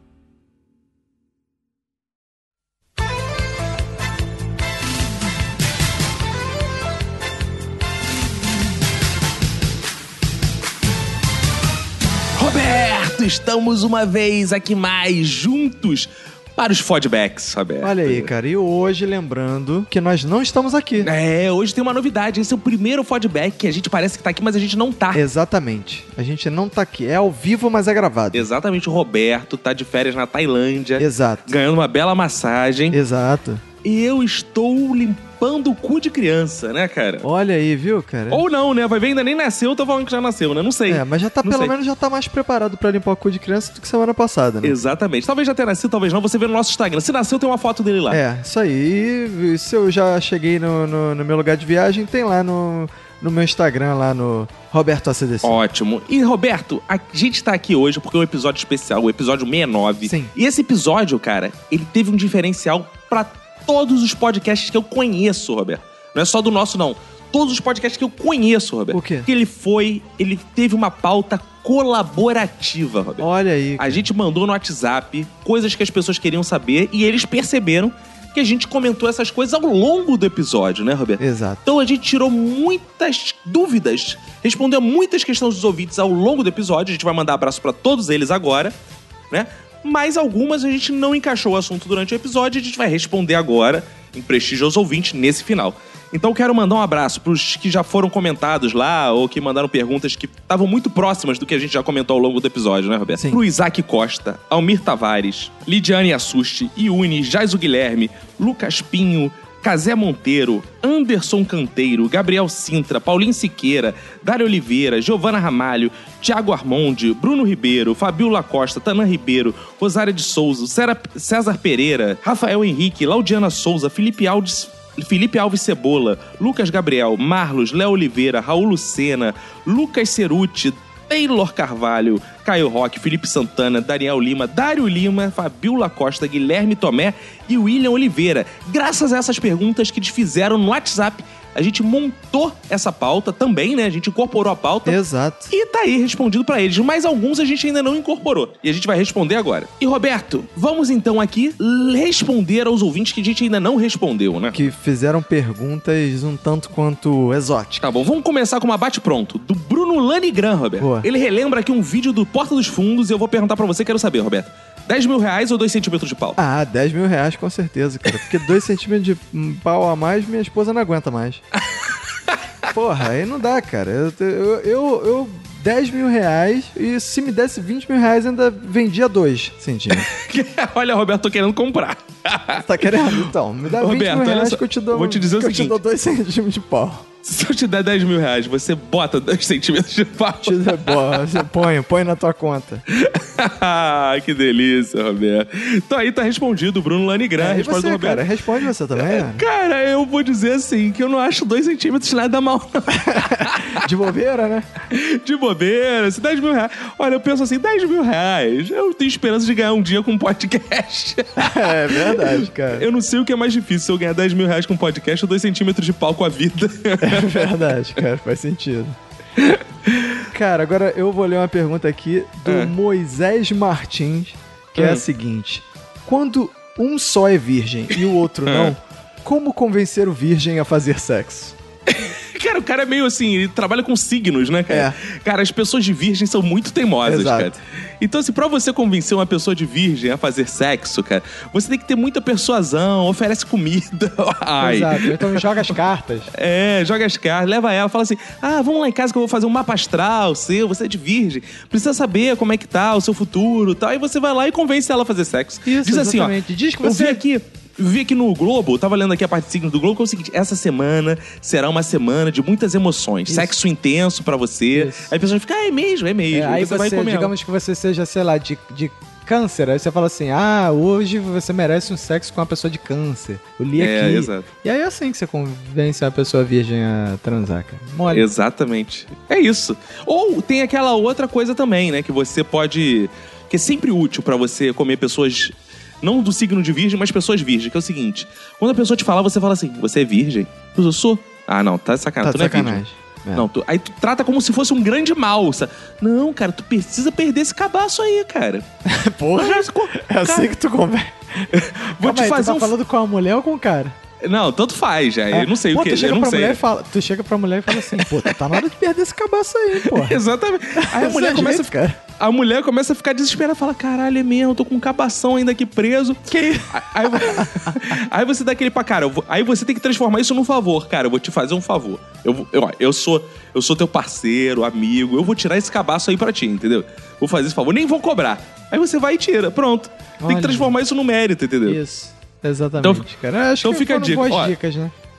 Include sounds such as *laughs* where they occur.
Roberto, estamos uma vez aqui mais juntos para os fodbacks, Roberto. Olha aí, cara. E hoje, lembrando que nós não estamos aqui. É, hoje tem uma novidade. Esse é o primeiro fodback que a gente parece que tá aqui, mas a gente não É. tá. Exatamente. A gente não tá aqui. É ao vivo, mas é gravado. Exatamente, o Roberto tá de férias na Tailândia, Exato. ganhando uma bela massagem. Exato. E eu estou limpando o cu de criança, né, cara? Olha aí, viu, cara? É. Ou não, né? Vai ver, ainda nem nasceu, tô falando que já nasceu, né? Não sei. É, mas já tá, Não pelo sei. menos já tá mais preparado pra limpar o cu de criança do que semana passada, né? Exatamente. Talvez já tenha nascido, talvez não. Você vê no nosso Instagram. Se nasceu, tem uma foto dele lá. É, isso aí. E Se eu já cheguei no, no- no meu lugar de viagem, tem lá no, no meu Instagram, lá no Roberto ACDC. Ótimo. E, Roberto, a gente tá aqui hoje porque é um episódio especial, o episódio 69. Sim. E esse episódio, cara, ele teve um diferencial pra todos os podcasts que eu conheço, Roberto. Não é só do nosso, não. Todos os podcasts que eu conheço, Roberto. O quê? Porque ele foi, ele teve uma pauta colaborativa, Roberto. Olha aí. A gente mandou no WhatsApp coisas que as pessoas queriam saber e eles perceberam que a gente comentou essas coisas ao longo do episódio, né, Roberto? Exato. Então a gente tirou muitas dúvidas, respondeu muitas questões dos ouvintes ao longo do episódio. A gente vai mandar abraço pra todos eles agora, né? Mas algumas a gente não encaixou o assunto durante o episódio e a gente vai responder agora, em prestígio aos ouvintes, nesse final. Então eu quero mandar um abraço pros que já foram comentados lá ou que mandaram perguntas que estavam muito próximas do que a gente já comentou ao longo do episódio, né, Roberto? Sim. Pro Isaac Costa, Almir Tavares, Lidiane Assuste, Iune, Jaiso Guilherme, Lucas Pinho, Casé Monteiro, Anderson Canteiro, Gabriel Sintra, Paulinho Siqueira, Dário Oliveira, Giovana Ramalho, Tiago Armonde, Bruno Ribeiro, Fabiola Costa, Tanã Ribeiro, Rosária de Souza, Cera- César Pereira, Rafael Henrique, Laudiana Souza, Felipe Alves, Felipe Alves Cebola, Lucas Gabriel, Marlos, Léo Oliveira, Raul Lucena, Lucas Ceruti, Taylor Carvalho, Caio Roque, Felipe Santana, Daniel Lima, Dário Lima, Fabiola Costa, Guilherme Tomé e William Oliveira. Graças a essas perguntas que eles fizeram no WhatsApp, a gente montou essa pauta também, né? A gente incorporou a pauta. Exato. E tá aí respondido pra eles, mas alguns a gente ainda não incorporou. E a gente vai responder agora. E Roberto, vamos então aqui responder aos ouvintes que a gente ainda não respondeu, né? Que fizeram perguntas um tanto quanto exóticas. Tá bom, vamos começar com uma bate-pronto do Bruno Lanigran, Roberto. Boa. Ele relembra aqui um vídeo do Porta dos Fundos e eu vou perguntar pra você, quero saber, Roberto. 10 mil reais ou 2 centímetros de pau? *laughs* Ah, 10 mil reais com certeza, cara. Porque 2 centímetros de hum, pau a mais, minha esposa não aguenta mais. Porra, aí não dá, cara. Eu, te- eu, eu, eu 10 mil reais e se me desse 20 mil reais ainda vendia 2 centímetros. Olha, Roberto, tô querendo comprar. Tá querendo? Então, me dá 20 Roberto, mil olha reais só, que eu te dou. vou te dizer o que eu te seguinte. dou 2 centímetros de pau. Se eu te der 10 mil reais, você bota 2 centímetros de pau. Boa, você põe, põe na tua conta. Ah, *laughs* que delícia, Roberto. Então aí tá respondido, Bruno Lanigran. É, e resposta do você, Roberto. É, cara? Responde você também, né? Cara, eu vou dizer assim, que eu não acho 2 centímetros nada mal. não. De bobeira, *laughs* né? De bobeira, se 10 mil reais. Olha, eu penso assim, 10 mil reais. Eu tenho esperança de ganhar um dia com um podcast. *laughs* É verdade, cara. Eu não sei o que é mais difícil, se eu ganhar 10 mil reais com um podcast ou 2 centímetros de pau com a vida. *laughs* É *laughs* verdade, cara, faz sentido. Cara, agora eu vou ler uma pergunta aqui do É. Moisés Martins, que é Hum. a seguinte: Quando um só é virgem e o outro não, como convencer o virgem a fazer sexo? Cara, o cara é meio assim, ele trabalha com signos, né, cara? Cara, as pessoas de virgem são muito teimosas, Exato. cara. Então, assim, pra você convencer uma pessoa de virgem a fazer sexo, cara, você tem que ter muita persuasão, oferece comida. *laughs* Ai. Exato. Então joga as cartas. É, joga as cartas, leva ela, fala assim: ah, vamos lá em casa que eu vou fazer um mapa astral seu, você é de virgem, precisa saber como é que tá o seu futuro e tal. Aí você vai lá e convence ela a fazer sexo. Isso, Diz assim: ó, exatamente. Diz que eu você- vi aqui. Vi aqui no Globo, eu tava lendo aqui a parte de signo do Globo, que é o seguinte: essa semana será uma semana de muitas emoções. Sexo intenso pra você. Aí a pessoa fica, ah, é mesmo, é mesmo. É, aí Aí você, vai comer. digamos que você seja, sei lá, de, de câncer, aí você fala assim, ah, hoje você merece um sexo com uma pessoa de câncer. Eu li É, aqui. exato. E aí é assim que você convence uma pessoa virgem a transar, cara. Mole. Exatamente. É isso. Ou tem aquela outra coisa também, né? Que você pode. Que é sempre útil pra você comer pessoas. Não do signo de virgem, mas pessoas virgens, que é o seguinte: quando a pessoa te falar, você fala assim, você é virgem? Eu sou. Ah, não, tá de sacanagem. Tá tu de não é virgem. sacanagem. É. Não, tu- aí tu trata como se fosse um grande mal. sa- Não, cara, tu precisa perder esse cabaço aí, cara. Porra. É assim que tu convence. Vou Calma te aí, tu fazer tá um. falando com a mulher ou com o cara? É. Não, tanto faz, já. Eu não sei pô, o que. é, Tu chega Eu não pra mulher sei. e fala, tu chega pra mulher e fala assim, pô, tu tá na hora de perder esse cabaço aí, pô. *laughs* Exatamente. Aí a mulher começa a ficar. A mulher começa a ficar desesperada, fala: caralho, é mesmo, eu tô com um cabação ainda aqui preso. Que aí, *laughs* aí você dá aquele pra cara, eu vou- aí você tem que transformar isso num favor, cara. Eu vou te fazer um favor. Eu, vou- eu, ó, eu sou eu sou teu parceiro, amigo, eu vou tirar esse cabaço aí pra ti, entendeu? Vou fazer esse favor, nem vou cobrar. Aí você vai e tira, pronto. Tem Olha. que transformar isso num mérito, entendeu? Isso. Exatamente, cara. Eu Acho então que fica a foram dica. boas Ó, dicas, né?